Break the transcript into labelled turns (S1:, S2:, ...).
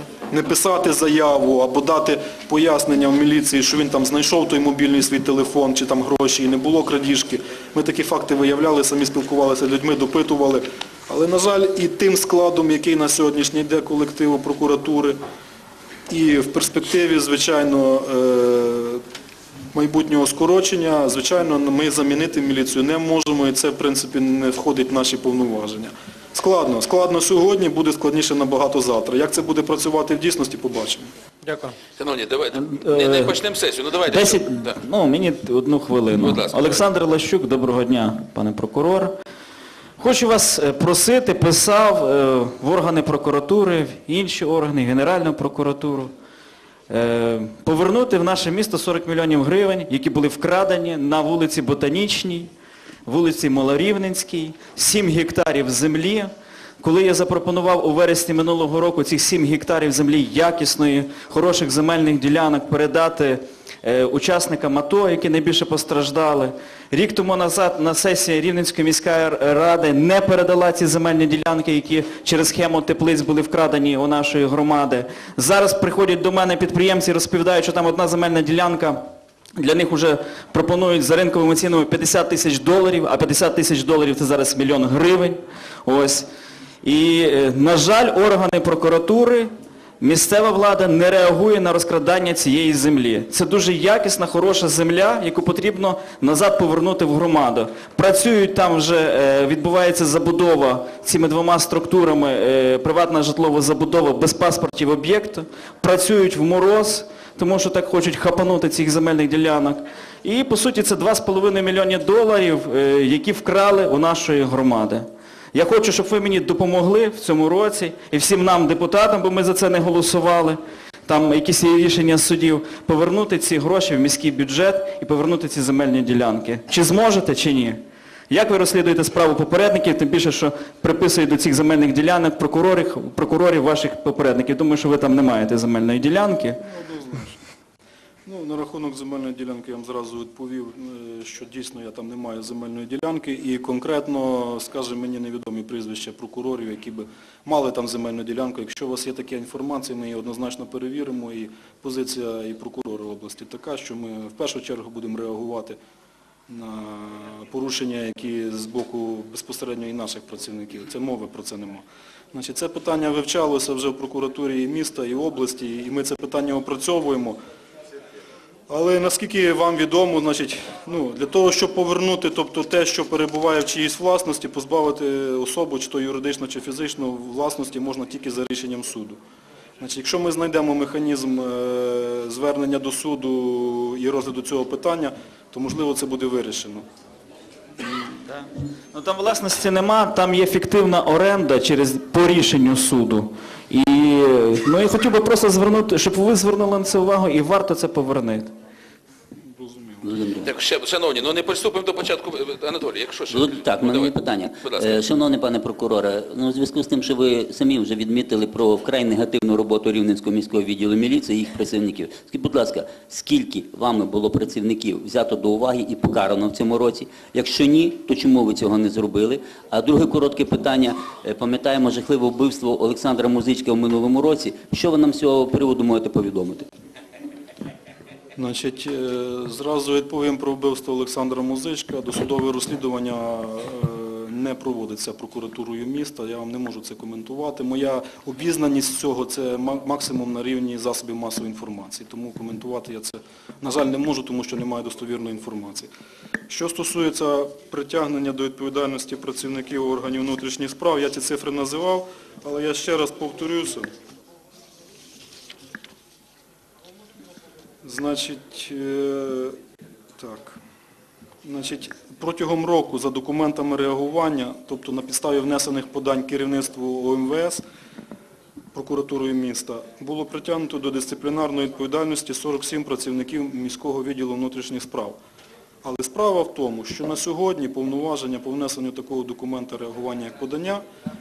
S1: не писати заяву або дати пояснення в міліції, що він там знайшов той мобільний свій телефон чи там гроші і не було крадіжки. Ми такі факти виявляли, самі спілкувалися з людьми, допитували. Але, на жаль, і тим складом, який на сьогоднішній день колективу прокуратури, І в перспективі, звичайно, е, майбутнього скорочення, звичайно, ми замінити міліцію не можемо, і це, в принципі, не входить в наші повноваження. Складно. Складно сьогодні, буде складніше набагато завтра. Як це буде працювати в дійсності, побачимо.
S2: Дякую.
S3: Шановні, давайте. Не, не почнемо сесію, ну давайте.
S4: 10,
S3: да.
S4: ну мені одну хвилину.
S3: Будь ласка.
S4: Олександр Лащук, доброго дня, пане прокурор. Хочу вас е, просити, писав е, в органи прокуратури, в інші органи, Генеральну прокуратуру, е, повернути в наше місто 40 мільйонів гривень, які були вкрадені на вулиці Ботанічній, вулиці Малорівненській, 7 гектарів землі. Коли я запропонував у вересні минулого року цих 7 гектарів землі якісної, хороших земельних ділянок передати учасникам АТО, які найбільше постраждали, рік тому назад на сесії Рівненської міської ради не передала ці земельні ділянки, які через схему теплиць були вкрадені у нашої громади. Зараз приходять до мене підприємці розповідають, що там одна земельна ділянка для них вже пропонують за ринковими цінами 50 тисяч доларів, а 50 тисяч доларів це зараз мільйон гривень. Ось. І, е, на жаль, органи прокуратури, місцева влада не реагує на розкрадання цієї землі. Це дуже якісна, хороша земля, яку потрібно назад повернути в громаду. Працюють там вже, е, відбувається забудова цими двома структурами, е, приватна житлова забудова без паспортів об'єкту, працюють в мороз, тому що так хочуть хапанути цих земельних ділянок. І, по суті, це 2,5 мільйони доларів, е, які вкрали у нашої громади. Я хочу, щоб ви мені допомогли в цьому році, і всім нам, депутатам, бо ми за це не голосували, там якісь є рішення судів, повернути ці гроші в міський бюджет і повернути ці земельні ділянки. Чи зможете, чи ні? Як ви розслідуєте справу попередників, тим більше, що приписують до цих земельних ділянок прокурорів, прокурорів ваших попередників? Думаю, що ви там не маєте земельної ділянки.
S1: Ну, на рахунок земельної ділянки я вам зразу відповів, е, що дійсно я там не маю земельної ділянки і конкретно, скаже мені невідомі прізвища прокурорів, які би мали там земельну ділянку. Якщо у вас є така інформація, ми її однозначно перевіримо і позиція і прокурора області така, що ми в першу чергу будемо реагувати на порушення, які з боку безпосередньо і наших працівників. Це мови про це нема. Значить, це питання вивчалося вже в прокуратурі і міста, і області, і ми це питання опрацьовуємо. Але наскільки вам відомо, ну, для того, щоб повернути тобто, те, що перебуває в чиїсь власності, позбавити особу, чи то юридично, чи фізично, власності можна тільки за рішенням суду. Якщо ми знайдемо механізм е, звернення до суду і розгляду цього питання, то можливо це буде вирішено.
S4: Ну там власності нема, там є фіктивна оренда через по рішенню суду. І ну я хотів би просто звернути, щоб ви звернули на це увагу і варто це повернути.
S3: Так, ще, шановні, ну не приступимо до початку. Е, Анатолій, якщо ще.
S5: Ну, так, в мене є питання.
S3: Будь ласка.
S5: Е, Шановний пане прокуроре, ну, у зв'язку з тим, що ви самі вже відмітили про вкрай негативну роботу Рівненського міського відділу міліції і їх працівників. Скажіть, будь ласка, скільки вами було працівників взято до уваги і покарано в цьому році? Якщо ні, то чому ви цього не зробили? А друге коротке питання. Е, Пам'ятаємо жахливе вбивство Олександра Музичка в минулому році. Що ви нам з цього приводу можете повідомити?
S1: Значить, е, зразу відповім про вбивство Олександра Музичка. Досудове розслідування е, не проводиться прокуратурою міста, я вам не можу це коментувати. Моя обізнаність з цього це максимум на рівні засобів масової інформації, тому коментувати я це, на жаль, не можу, тому що немає достовірної інформації. Що стосується притягнення до відповідальності працівників органів внутрішніх справ, я ці цифри називав, але я ще раз повторюся. Значить, е, так. Значить, протягом року за документами реагування, тобто на підставі внесених подань керівництву ОМВС, прокуратурою міста, було притягнуто до дисциплінарної відповідальності 47 працівників міського відділу внутрішніх справ. Але справа в тому, що на сьогодні повноваження по внесенню такого документа реагування як подання